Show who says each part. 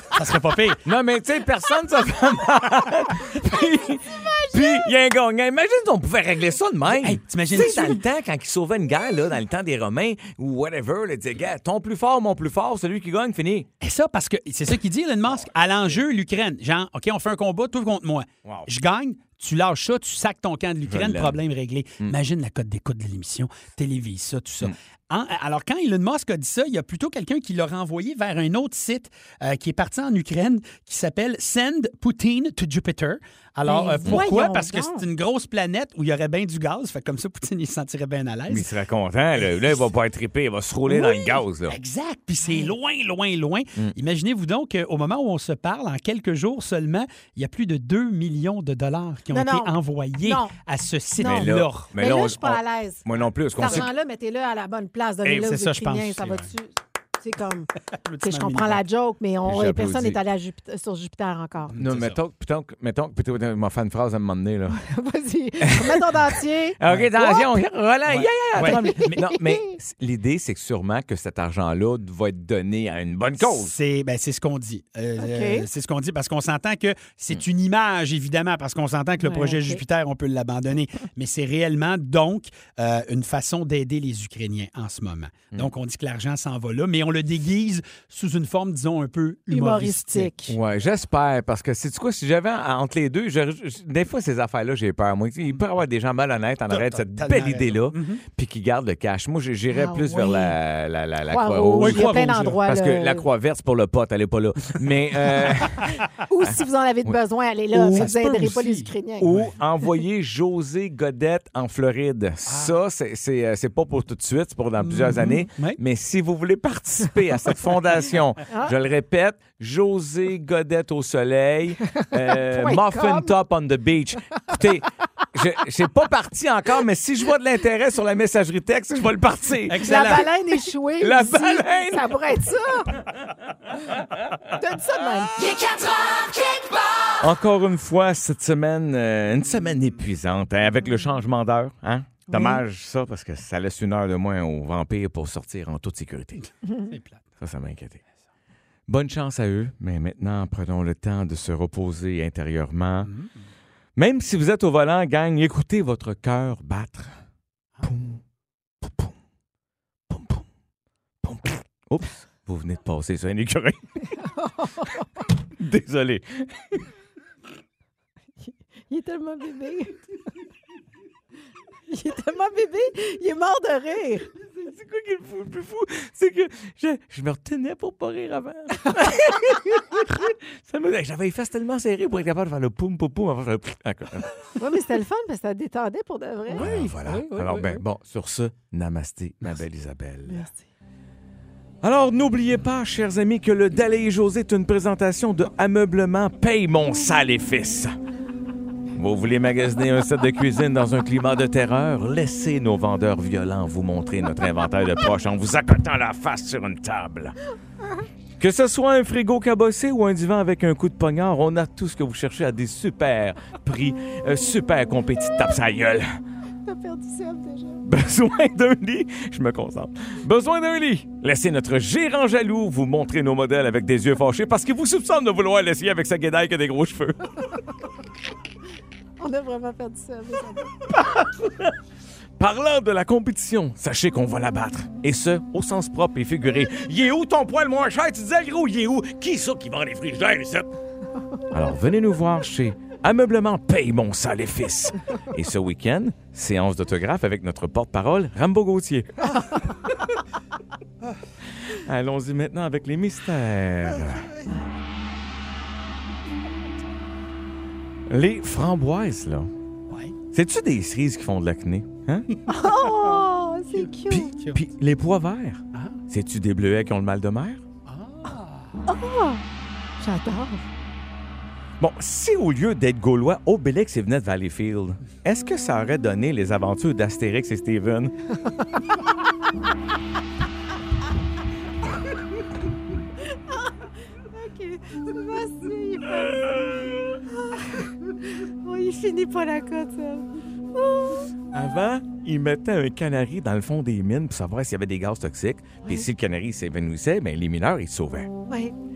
Speaker 1: Ça serait pas pire.
Speaker 2: Non, mais tu sais, personne ne se fait mal. Puis- Puis, il y a un gagnant. Imagine si on pouvait régler ça de même.
Speaker 1: Hey, t'imagines
Speaker 2: Tu sais,
Speaker 1: ça?
Speaker 2: dans le temps, quand ils sauvaient une guerre, là, dans le temps des Romains ou whatever, là, ils disaient, gars, ton plus fort, mon plus fort, celui qui gagne, fini.
Speaker 1: Et ça, parce que c'est ça qu'il dit, Elon Musk, à l'enjeu, l'Ukraine. Genre, OK, on fait un combat, tout contre moi.
Speaker 2: Ah, Wow.
Speaker 1: Je gagne, tu lâches ça, tu sacs ton camp de l'Ukraine,
Speaker 2: Je l'aime. Mm.
Speaker 1: problème réglé. Imagine la cote d'écoute de l'émission, télévise ça, tout ça. En- alors, quand Elon Musk a dit ça, il y a plutôt quelqu'un qui l'a renvoyé vers un autre site euh, qui est parti en Ukraine, qui s'appelle Send Poutine to Jupiter. Alors,
Speaker 3: Mais
Speaker 1: euh, pourquoi?
Speaker 3: voyons
Speaker 1: Parce que
Speaker 3: donc.
Speaker 1: c'est une grosse planète où il y aurait bien du gaz. Fait que comme ça, Poutine, il se sentirait bien à l'aise.
Speaker 2: Il serait content. Là, Là, il va pas être trippé. Il va se rouler dans le gaz. Là.
Speaker 1: Exact. Puis c'est loin, loin, loin.
Speaker 3: Mm.
Speaker 1: Imaginez-vous donc qu'au moment où on se parle, en quelques jours seulement, il y a plus de 2 millions de dollars qui ont
Speaker 3: Non,
Speaker 1: été
Speaker 3: non.
Speaker 1: envoyés
Speaker 3: Non.
Speaker 1: à ce
Speaker 3: Non.
Speaker 1: site-là.
Speaker 3: Mais Mais,
Speaker 2: là,
Speaker 3: là,
Speaker 2: on-
Speaker 3: je suis pas
Speaker 2: on-
Speaker 3: à l'aise.
Speaker 2: Moi non plus. parce
Speaker 3: Cet
Speaker 2: qu'on sait que-
Speaker 3: argent-là, mettez-le à la bonne place.
Speaker 1: Eh,
Speaker 3: Donnez-le
Speaker 1: c'est
Speaker 3: aux
Speaker 1: ça, je pense
Speaker 3: Ukrainiens, ça
Speaker 1: aussi, ouais.
Speaker 3: va-tu? C'est comme... Tu sais,
Speaker 1: Applaudissements
Speaker 3: je comprends
Speaker 1: mille
Speaker 3: la joke, mais on,
Speaker 2: J'applaudis.
Speaker 3: personne n'est allé à Jupiter- euh, sur Jupiter encore.
Speaker 2: Non,
Speaker 1: C'est
Speaker 2: mettons, mettons, que- mettons, que- plutôt, je vais faire une phrase à un moment donné, là. Ah,
Speaker 3: Vas-y, mets ton dentier.
Speaker 2: OK, attention, Roland, yeah, yeah,
Speaker 1: Ouais.
Speaker 2: attends, mais- mais- Non, mais c- l'idée, c'est que sûrement que cet argent-là va être donné à une bonne cause.
Speaker 1: C'est ben, c'est ce qu'on dit. Euh,
Speaker 3: OK.
Speaker 1: euh, c'est ce qu'on dit parce qu'on s'entend que c'est
Speaker 2: Hmm.
Speaker 1: une image, évidemment, parce qu'on s'entend que le
Speaker 3: Ouais,
Speaker 1: projet
Speaker 3: OK.
Speaker 1: Jupiter, on peut l'abandonner. Mais c'est réellement, donc, euh, une façon d'aider les Ukrainiens en ce moment.
Speaker 2: Hmm.
Speaker 1: Donc, on dit que l'argent s'en va là, mais on le déguise sous une forme, disons, un peu humoristique.
Speaker 3: Humoristique.
Speaker 2: Ouais, j'espère, parce que c'est quoi, si j'avais en- entre les deux, je- je- des fois, ces affaires-là, j'ai peur. Moi, il peut y avoir des gens malhonnêtes en arrêt de cette
Speaker 1: Totalement
Speaker 2: belle
Speaker 1: raison. Mm. Mhm.
Speaker 2: idée-là, puis qui gardent le cash. Moi, j- j'irais
Speaker 3: Ah
Speaker 2: plus
Speaker 3: oui.
Speaker 2: vers la, la, la, la
Speaker 3: Croix-Rouge,
Speaker 2: Croix-Rouge.
Speaker 3: il y a
Speaker 1: Croix-Rouge,
Speaker 3: plein
Speaker 1: là.
Speaker 3: d'endroits.
Speaker 2: Parce que
Speaker 3: là.
Speaker 2: la croix verte, c'est pour le pote, elle est pas là. Mais euh,
Speaker 3: Ou si vous en avez de besoin, allez là.
Speaker 1: Ou-
Speaker 3: ça
Speaker 1: Ça
Speaker 3: vous
Speaker 1: se peut
Speaker 3: aiderez pas
Speaker 1: aussi.
Speaker 3: les Ukrainiens.
Speaker 2: ou envoyer José Godette en Floride.
Speaker 3: Ah.
Speaker 2: Ça, c'est- c'est euh, c'est pas pour tout de suite, c'est pour dans
Speaker 3: Mm-hmm.
Speaker 2: plusieurs années.
Speaker 1: Ouais.
Speaker 2: Mais si vous voulez participer à cette fondation,
Speaker 3: Ah.
Speaker 2: je le répète, José Godette au soleil, euh,
Speaker 3: Point
Speaker 2: Muffin
Speaker 3: com.
Speaker 2: Top on the beach. Écoutez, je j'ai pas parti encore, mais si je vois de l'intérêt sur la messagerie texte, je vais le partir.
Speaker 3: La
Speaker 1: Excellent.
Speaker 3: baleine échouée.
Speaker 2: La
Speaker 3: aussi,
Speaker 2: baleine!
Speaker 3: Ça pourrait être ça. T'as dit ça de même.
Speaker 2: Encore une fois, cette semaine, euh, une semaine épuisante hein, avec le changement d'heure. Hein? Dommage ça, parce que ça laisse une heure de moins aux vampires pour sortir en toute sécurité.
Speaker 3: Mhm.
Speaker 1: C'est plate.
Speaker 2: Ça, ça m'a inquiété. Bonne chance à eux, mais maintenant, prenons le temps de se reposer intérieurement. Même si vous êtes au volant, gang, écoutez votre cœur battre. Poum, poum, poum, poum, poum, poum, poum. Oups, vous venez de passer sur un écureuil. Désolé.
Speaker 3: Il est tellement bébé. Il est tellement bébé, il est mort de rire.
Speaker 2: C'est quoi qui est le, fou- le plus fou? C'est que je, je me retenais pour pas rire avant. Ça me- J'avais les fesses tellement serrées pour être capable de faire le poum poum poum avant de faire le Encore.
Speaker 3: Oui, mais c'était le fun parce que ça détendait pour de vrai.
Speaker 2: Ah, voilà. Alors, ben, bon, sur ce, namasté, ma belle Isabelle.
Speaker 3: Merci.
Speaker 2: Alors, n'oubliez pas, chers amis, que le Dalai et José est une présentation de Ameublement Paye mon sale et fils. Vous voulez magasiner un set de cuisine dans un climat de terreur? Laissez nos vendeurs violents vous montrer notre inventaire de poche en vous accotant la face sur une table. Que ce soit un frigo cabossé ou un divan avec un coup de poignard, on a tout ce que vous cherchez à des super prix, euh, super compétitifs. Tape sa gueule.
Speaker 3: T'as perdu ça déjà.
Speaker 2: Besoin d'un lit? Je me concentre. Besoin d'un lit? Laissez notre gérant jaloux vous montrer nos modèles avec des yeux fâchés parce qu'il vous soupçonne de vouloir l'essayer avec sa guédaille qui a des gros cheveux.
Speaker 3: On a vraiment perdu ça
Speaker 2: Parlant de la compétition, sachez qu'on va la battre. Et ce, au sens propre et figuré. Il est où ton poil moins cher? Tu disais, gros, il est où? Qui ça qui vend les frigidaires ici? Alors, venez nous voir chez Ameublement Paye mon sale et fils. Et ce week-end, séance d'autographe avec notre porte-parole, Rambo Gauthier. Allons-y maintenant avec les mystères. Les framboises, là. C'est-tu des cerises qui font de l'acné? Hein?
Speaker 3: Oh, c'est cute.
Speaker 2: Puis, puis les pois verts. C'est-tu des bleuets qui ont le mal de mer?
Speaker 3: Oh, j'adore.
Speaker 2: Bon, si au lieu d'être gaulois, Obélix et venait de Valleyfield, est-ce que ça aurait donné les aventures d'Astérix et Steven?
Speaker 3: ok, merci. il passe. Oh, il finit pas la cote, ça. Oh.
Speaker 2: Avant, ils mettaient un canari dans le fond des mines pour savoir s'il y avait des gaz toxiques. Puis si le canari s'évanouissait, ben, les mineurs, ils se sauvaient.
Speaker 3: Ouais.